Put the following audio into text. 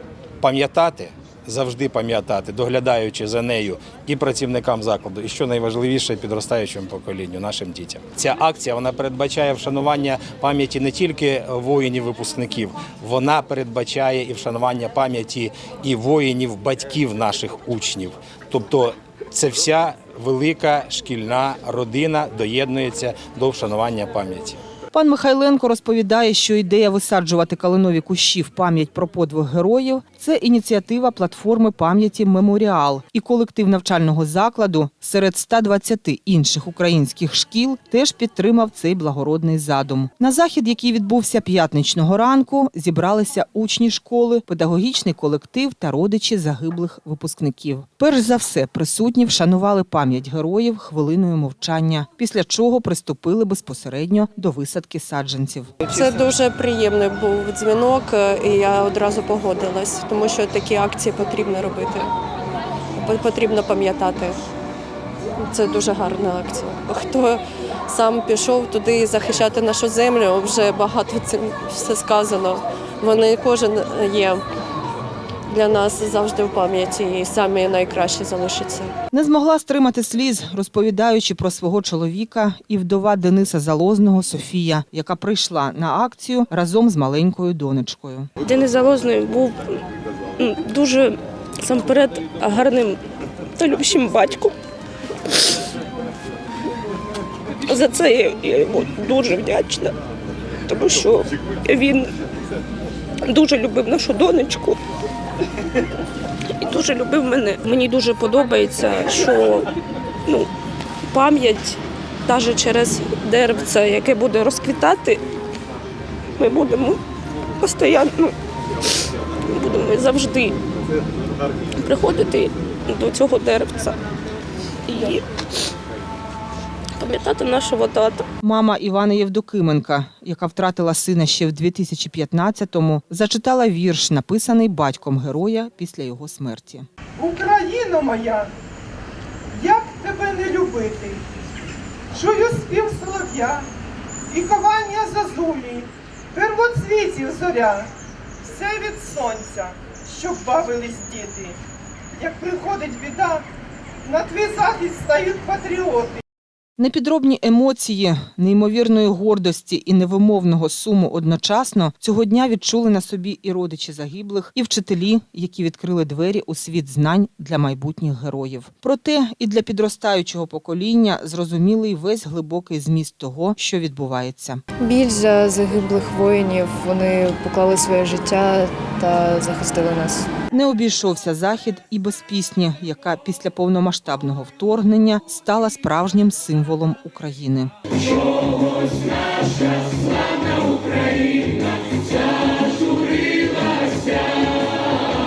пам'ятати. Завжди пам'ятати, доглядаючи за нею і працівникам закладу, і що найважливіше підростаючому поколінню, нашим дітям. Ця акція вона передбачає вшанування пам'яті не тільки воїнів-випускників, вона передбачає і вшанування пам'яті і воїнів, батьків наших учнів. Тобто, це вся велика шкільна родина доєднується до вшанування пам'яті. Пан Михайленко розповідає, що ідея висаджувати калинові кущі в пам'ять про подвиг героїв це ініціатива платформи пам'яті Меморіал і колектив навчального закладу серед 120 інших українських шкіл теж підтримав цей благородний задум. На захід, який відбувся п'ятничного ранку, зібралися учні школи, педагогічний колектив та родичі загиблих випускників. Перш за все, присутні вшанували пам'ять героїв хвилиною мовчання, після чого приступили безпосередньо до висадки саджанців. Це дуже приємний був дзвінок, е, і я одразу погодилась, тому що такі акції потрібно робити. Потрібно пам'ятати. Це дуже гарна акція. Хто сам пішов туди захищати нашу землю, вже багато цим все сказано. Вони кожен є для нас завжди в пам'яті і самі найкращі залишаться. Не змогла стримати сліз, розповідаючи про свого чоловіка і вдова Дениса Залозного Софія, яка прийшла на акцію разом з маленькою донечкою. Денис Залозний був дуже самперед гарним та любчим батьком. За це я я йому дуже вдячна, тому що він дуже любив нашу донечку і дуже любив мене. Мені дуже подобається, що ну, пам'ять навіть через деревце, яке буде розквітати, ми будемо постійно будемо завжди приходити до цього деревця і пам'ятати нашого тата. Мама Івана Євдокименка, яка втратила сина ще в 2015-му, зачитала вірш, написаний батьком героя після його смерті. Україно моя, як тебе не любити? Чую спів солов'я і ковання зазулі, первоцвітів зоря, все від сонця, щоб бавились діти. Як приходить біда, на твій захист стають патріоти. Непідробні емоції, неймовірної гордості і невимовного суму одночасно цього дня відчули на собі і родичі загиблих, і вчителі, які відкрили двері у світ знань для майбутніх героїв. Проте і для підростаючого покоління зрозумілий весь глибокий зміст того, що відбувається. Біль за загиблих воїнів. Вони поклали своє життя та захистили нас. Не обійшовся захід і без пісні, яка після повномасштабного вторгнення стала справжнім символом України.